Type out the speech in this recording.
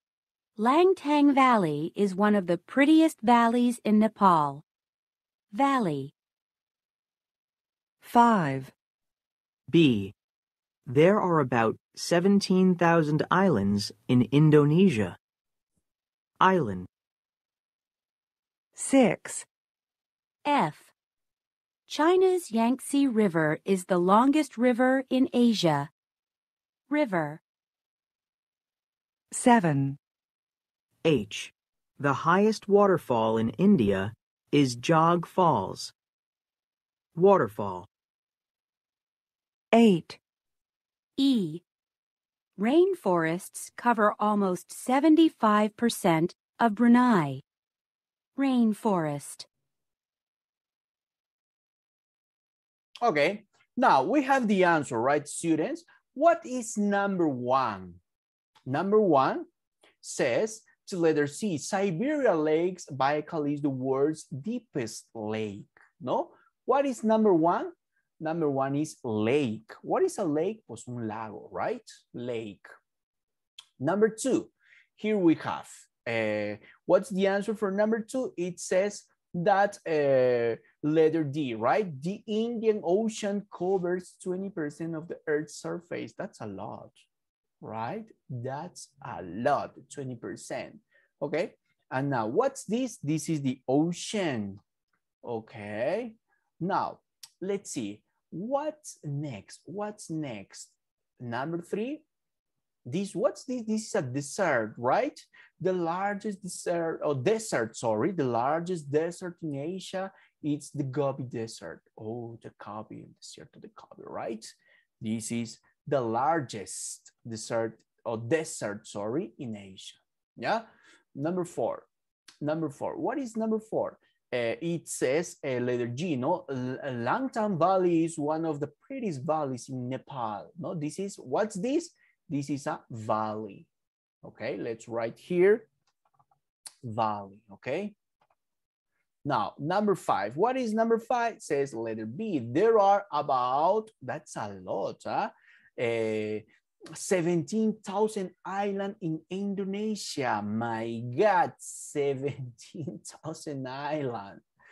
Langtang Valley is one of the prettiest valleys in Nepal. Valley. 5. B. There are about 17,000 islands in Indonesia. Island. 6. F. China's Yangtze River is the longest river in Asia. River. 7. H. The highest waterfall in India is Jog Falls. Waterfall. 8. E. Rainforests cover almost 75% of Brunei. Rainforest. Okay, now we have the answer, right, students? What is number one? Number one says to letter C, Siberia Lakes, Baikal is the world's deepest lake, no? What is number one? Number one is lake. What is a lake? Pues un lago, right? Lake. Number two, here we have, uh, what's the answer for number two? It says that uh, letter D, right? The Indian Ocean covers 20% of the Earth's surface. That's a lot, right? That's a lot, 20%. Okay. And now what's this? This is the ocean. Okay. Now let's see. What's next? What's next? Number three. This what's this? This is a desert, right? The largest desert or oh, desert, sorry, the largest desert in Asia. It's the Gobi Desert. Oh, the Gobi desert to the Gobi, right? This is the largest desert or desert, sorry, in Asia. Yeah. Number four. Number four. What is number four? Uh, it says uh, letter G, no? Langtang Valley is one of the prettiest valleys in Nepal. No, this is, what's this? This is a valley. Okay, let's write here, valley, okay? Now, number five, what is number five? It says letter B. There are about, that's a lot, huh? Uh, 17,000 island in Indonesia. My God, 17,000 island.